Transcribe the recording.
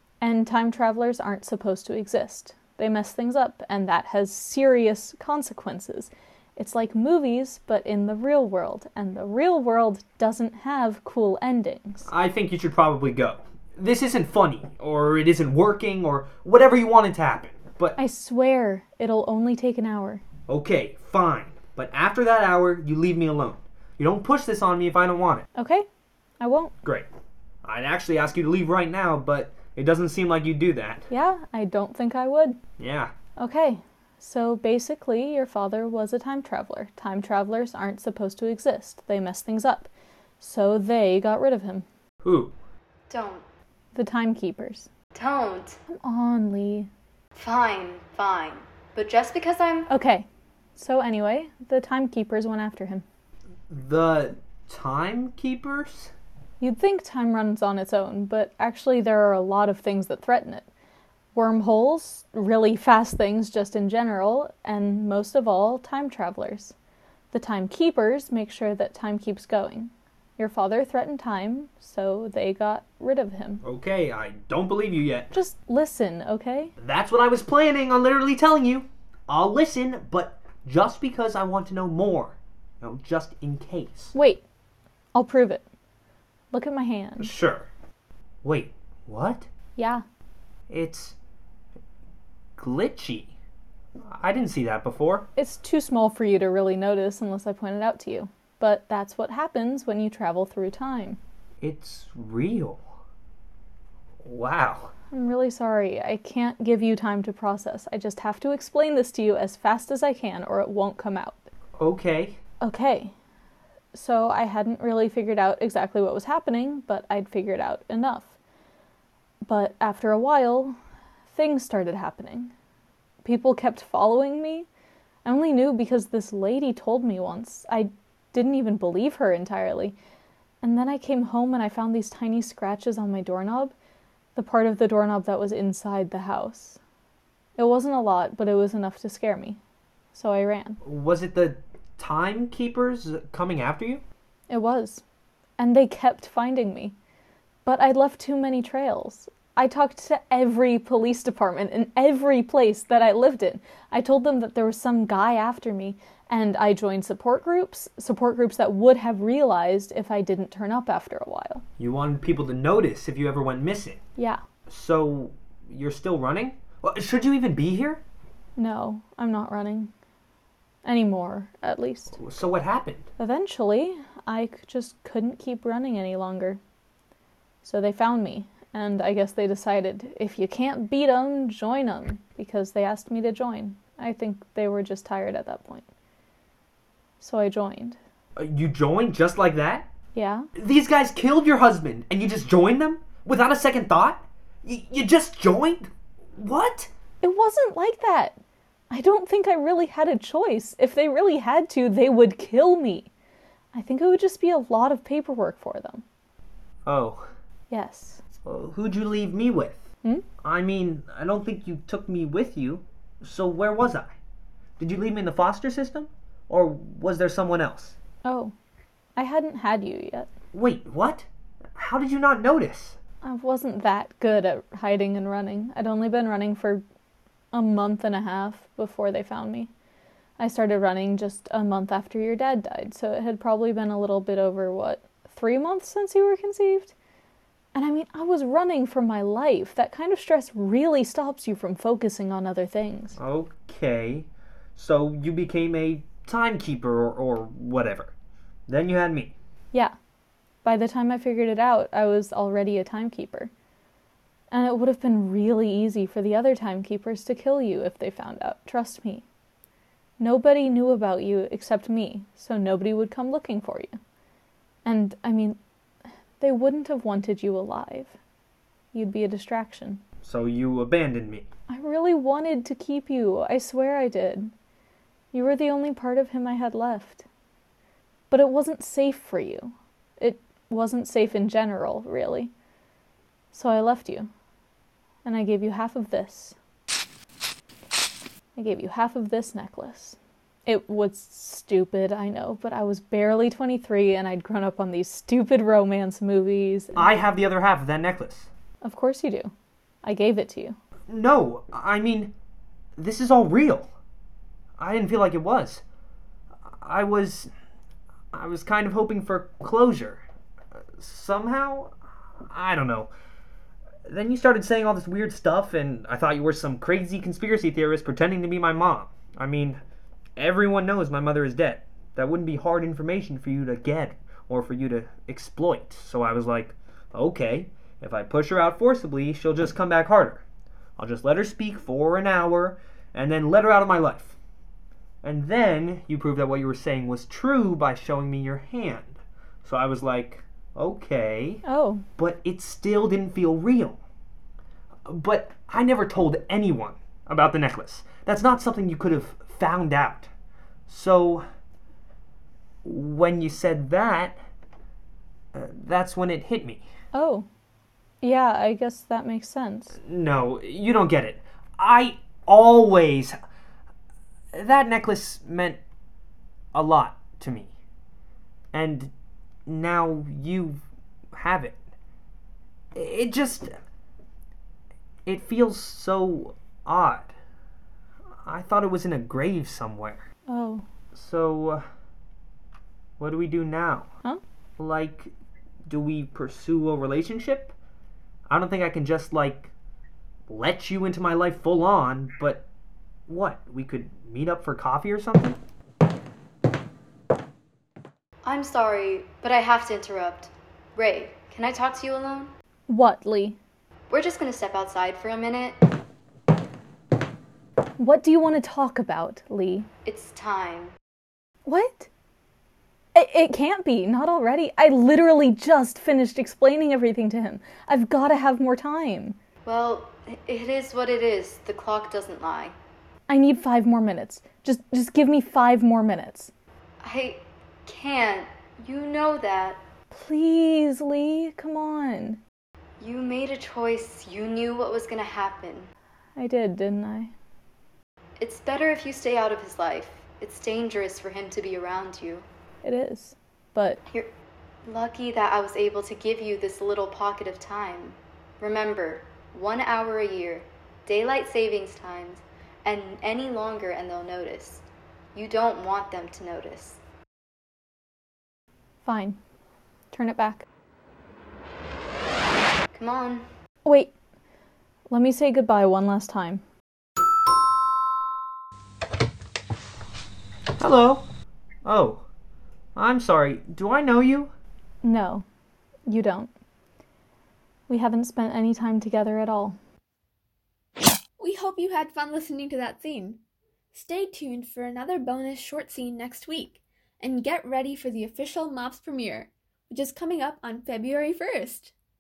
And time travelers aren't supposed to exist. they mess things up, and that has serious consequences. It's like movies, but in the real world, and the real world doesn't have cool endings. I think you should probably go. This isn't funny, or it isn't working, or whatever you want it to happen. But I swear it'll only take an hour. okay, fine. But after that hour, you leave me alone. You don't push this on me if I don't want it. Okay? I won't. Great. I'd actually ask you to leave right now, but it doesn't seem like you do that. Yeah, I don't think I would. Yeah. Okay, so basically, your father was a time traveler. Time travelers aren't supposed to exist, they mess things up. So they got rid of him. Who? Don't. The timekeepers. Don't. Come on, Lee. Fine, fine. But just because I'm. Okay, so anyway, the timekeepers went after him. The timekeepers? You'd think time runs on its own, but actually, there are a lot of things that threaten it wormholes, really fast things just in general, and most of all, time travelers. The timekeepers make sure that time keeps going. Your father threatened time, so they got rid of him. Okay, I don't believe you yet. Just listen, okay? That's what I was planning on literally telling you. I'll listen, but just because I want to know more. You know, just in case. Wait, I'll prove it. Look at my hand. Sure. Wait, what? Yeah, It's glitchy. I didn't see that before. it's too small for you to really notice unless I point it out to you. But that's what happens when you travel through time. It's real. Wow. I'm really sorry. I can't give you time to process. I just have to explain this to you as fast as I can, or it won't come out. Okay. Okay. So I hadn't really figured out exactly what was happening, but I'd figured out enough. But after a while, things started happening. People kept following me. I only knew because this lady told me once. I didn't even believe her entirely. And then I came home and I found these tiny scratches on my doorknob, the part of the doorknob that was inside the house. It wasn't a lot, but it was enough to scare me. So I ran. Was it the timekeepers coming after you? It was. And they kept finding me. But I left too many trails. I talked to every police department in every place that I lived in. I told them that there was some guy after me, and I joined support groups, support groups that would have realized if I didn't turn up after a while. You wanted people to notice if you ever went missing. Yeah. So, you're still running? Well, should you even be here? No, I'm not running. Anymore, at least. So, what happened? Eventually, I c- just couldn't keep running any longer. So they found me, and I guess they decided if you can't beat 'em, join 'em, because they asked me to join. I think they were just tired at that point. So I joined. Uh, You joined just like that? Yeah? These guys killed your husband, and you just joined them? Without a second thought? Y- you just joined? What? It wasn't like that! I don't think I really had a choice. If they really had to, they would kill me. I think it would just be a lot of paperwork for them. Oh. Yes. Well, who'd you leave me with? Hmm? I mean, I don't think you took me with you. So where was I? Did you leave me in the foster system? Or was there someone else? Oh, I hadn't had you yet. Wait, what? How did you not notice? I wasn't that good at hiding and running. I'd only been running for a month and a half before they found me. I started running just a month after your dad died, so it had probably been a little bit over what, three months since you were conceived? And I mean, I was running for my life. That kind of stress really stops you from focusing on other things. Okay. So you became a timekeeper or, or whatever. Then you had me. Yeah. By the time I figured it out, I was already a timekeeper. And it would have been really easy for the other timekeepers to kill you if they found out. Trust me. Nobody knew about you except me, so nobody would come looking for you. And, I mean, they wouldn't have wanted you alive. You'd be a distraction. So you abandoned me. I really wanted to keep you. I swear I did. You were the only part of him I had left. But it wasn't safe for you. It wasn't safe in general, really. So I left you. And I gave you half of this. I gave you half of this necklace. It was stupid, I know, but I was barely 23 and I'd grown up on these stupid romance movies. I have the other half of that necklace. Of course you do. I gave it to you. No, I mean, This is all real. I didn't feel like it was. I was. I was kind of hoping for closure. Uh, Somehow? I don't know. Then you started saying all this weird stuff, and I thought you were some crazy conspiracy theorist pretending to be my mom. I mean, everyone knows my mother is dead. That wouldn't be hard information for you to get or for you to exploit. So I was like, okay, if I push her out forcibly, she'll just come back harder. I'll just let her speak for an hour and then let her out of my life. And then you proved that what you were saying was true by showing me your hand. So I was like, okay, Oh, but it still didn't feel real. But I never told anyone about the necklace. That's not something you could have found out. So when you said that, uh, that's when it hit me. oh. Yeah, I guess that makes sense. No, you don't get it. I always. That necklace meant a lot to me. And now you have it. It just. It feels so odd. I thought it was in a grave somewhere. Oh. So. Uh, what do we do now? Huh? Like, do we pursue a relationship? I don't think I can just, like, let you into my life full on, but what? We could meet up for coffee or something? I'm sorry, but I have to interrupt. Ray, can I talk to you alone? What, Lee? We're just gonna step outside for a minute. What do you want to talk about, Lee? It's time. What? It, it can't be. Not already. I literally just finished explaining everything to him. I've got to have more time. Well, i- it is what it is. The clock doesn't lie. I need five more minutes. Just, just give me five more minutes. I can't. You know that. Please, Lee. Come on. You made a choice. You knew what was gonna happen. I did, didn't I? It's better if you stay out of his life. It's dangerous for him to be around you. It is. But You're lucky that I was able to give you this little pocket of time. Remember, one hour a year, daylight savings times, and any longer and they'll notice. You don't want them to notice. fine. Turn it back. Come on. Wait. Let me say goodbye one last time. Hello. Oh. I'm sorry. Do I know you? No, you don't. We haven't spent any time together at all. We hope you had fun listening to that scene. Stay tuned for another bonus short scene next week, and get ready for the official MOPS premiere, which is coming up on February 1st.